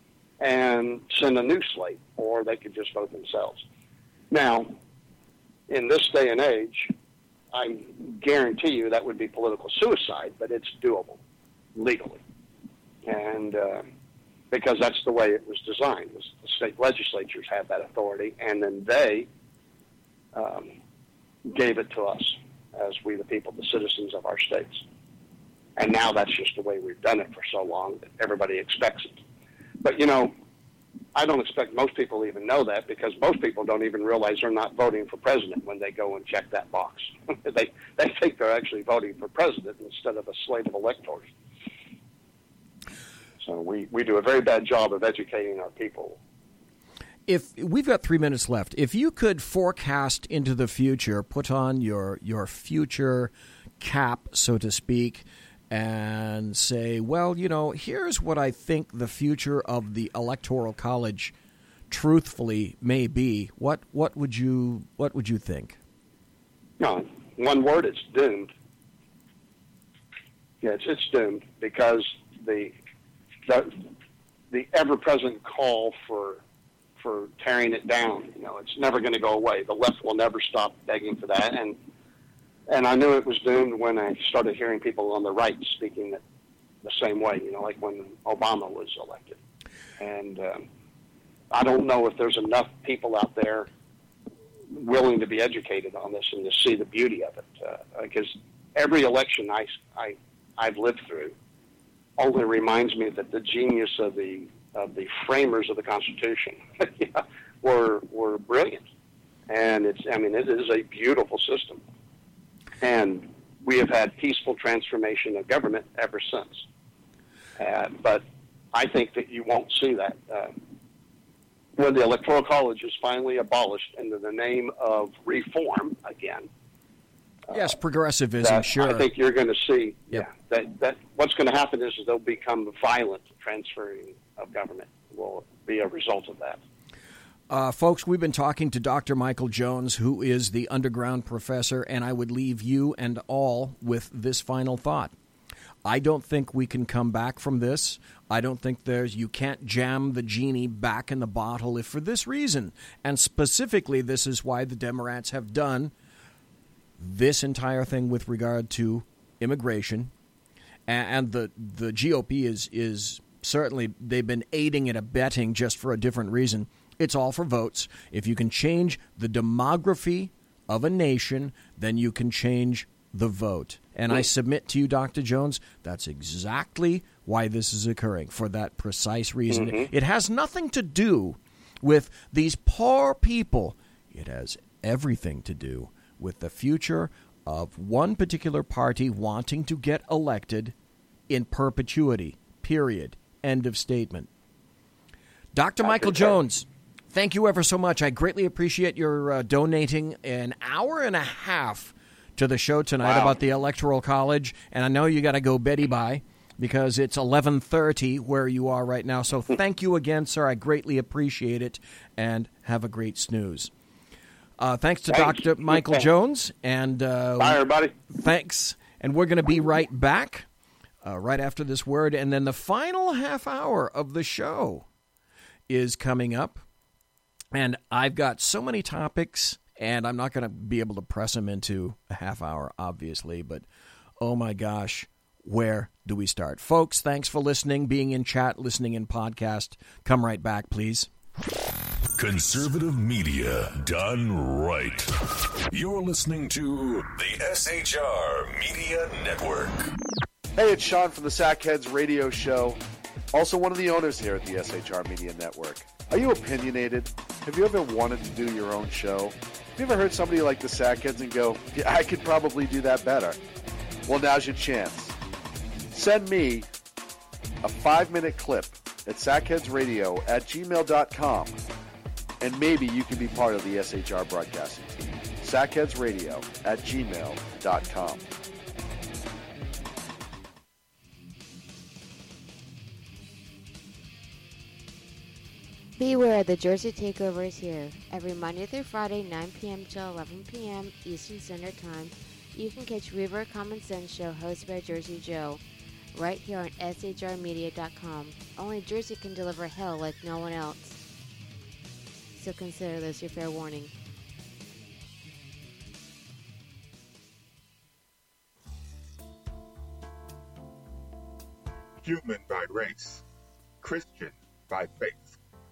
and send a new slate, or they could just vote themselves. Now, in this day and age, I guarantee you that would be political suicide, but it's doable legally. And uh, because that's the way it was designed, the state legislatures have that authority, and then they um, gave it to us as we, the people, the citizens of our states. And now that's just the way we've done it for so long that everybody expects it. But, you know, I don't expect most people even know that because most people don't even realize they're not voting for president when they go and check that box. they they think they're actually voting for president instead of a slate of electors. So we, we do a very bad job of educating our people. If we've got three minutes left, if you could forecast into the future, put on your your future cap, so to speak, and say, well, you know, here's what I think the future of the electoral college truthfully may be. What what would you what would you think? No, one word, it's doomed. Yeah, it's, it's doomed because the the the ever-present call for for tearing it down. You know, it's never going to go away. The left will never stop begging for that, and and I knew it was doomed when I started hearing people on the right speaking it the same way. You know, like when Obama was elected, and um, I don't know if there's enough people out there willing to be educated on this and to see the beauty of it, because uh, every election I, I I've lived through only reminds me that the genius of the of the framers of the Constitution were were brilliant, and it's I mean it is a beautiful system. And we have had peaceful transformation of government ever since. Uh, but I think that you won't see that. Uh, when the Electoral College is finally abolished under the name of reform again. Uh, yes, progressivism, that sure. I think you're going to see yep. yeah, that, that what's going to happen is they'll become violent transferring of government will be a result of that. Uh, folks, we've been talking to Dr. Michael Jones, who is the underground professor, and I would leave you and all with this final thought. I don't think we can come back from this. I don't think there's, you can't jam the genie back in the bottle if for this reason. And specifically, this is why the Democrats have done this entire thing with regard to immigration. And the, the GOP is, is certainly, they've been aiding and abetting just for a different reason it's all for votes. If you can change the demography of a nation, then you can change the vote. And I submit to you, Dr. Jones, that's exactly why this is occurring, for that precise reason. Mm-hmm. It has nothing to do with these poor people, it has everything to do with the future of one particular party wanting to get elected in perpetuity. Period. End of statement. Dr. Michael Jones, Thank you ever so much. I greatly appreciate your uh, donating an hour and a half to the show tonight wow. about the Electoral College, and I know you got to go Betty by because it's 11:30 where you are right now. So thank you again, sir. I greatly appreciate it, and have a great snooze. Uh, thanks to. Dr. Michael Jones, and uh, bye everybody. Thanks, and we're going to be right back uh, right after this word, and then the final half hour of the show is coming up. And I've got so many topics, and I'm not going to be able to press them into a half hour, obviously, but oh my gosh, where do we start? Folks, thanks for listening, being in chat, listening in podcast. Come right back, please. Conservative media done right. You're listening to the SHR Media Network. Hey, it's Sean from the Sackheads Radio Show, also one of the owners here at the SHR Media Network. Are you opinionated? Have you ever wanted to do your own show? Have you ever heard somebody like the Sackheads and go, yeah, I could probably do that better? Well, now's your chance. Send me a five minute clip at sackheadsradio at gmail.com and maybe you can be part of the SHR broadcasting team. Sackheadsradio at gmail.com. Beware, the Jersey Takeover is here. Every Monday through Friday, 9 p.m. to 11 p.m. Eastern Standard Time, you can catch River Common Sense Show hosted by Jersey Joe right here on shrmedia.com. Only Jersey can deliver hell like no one else. So consider this your fair warning. Human by race, Christian by faith,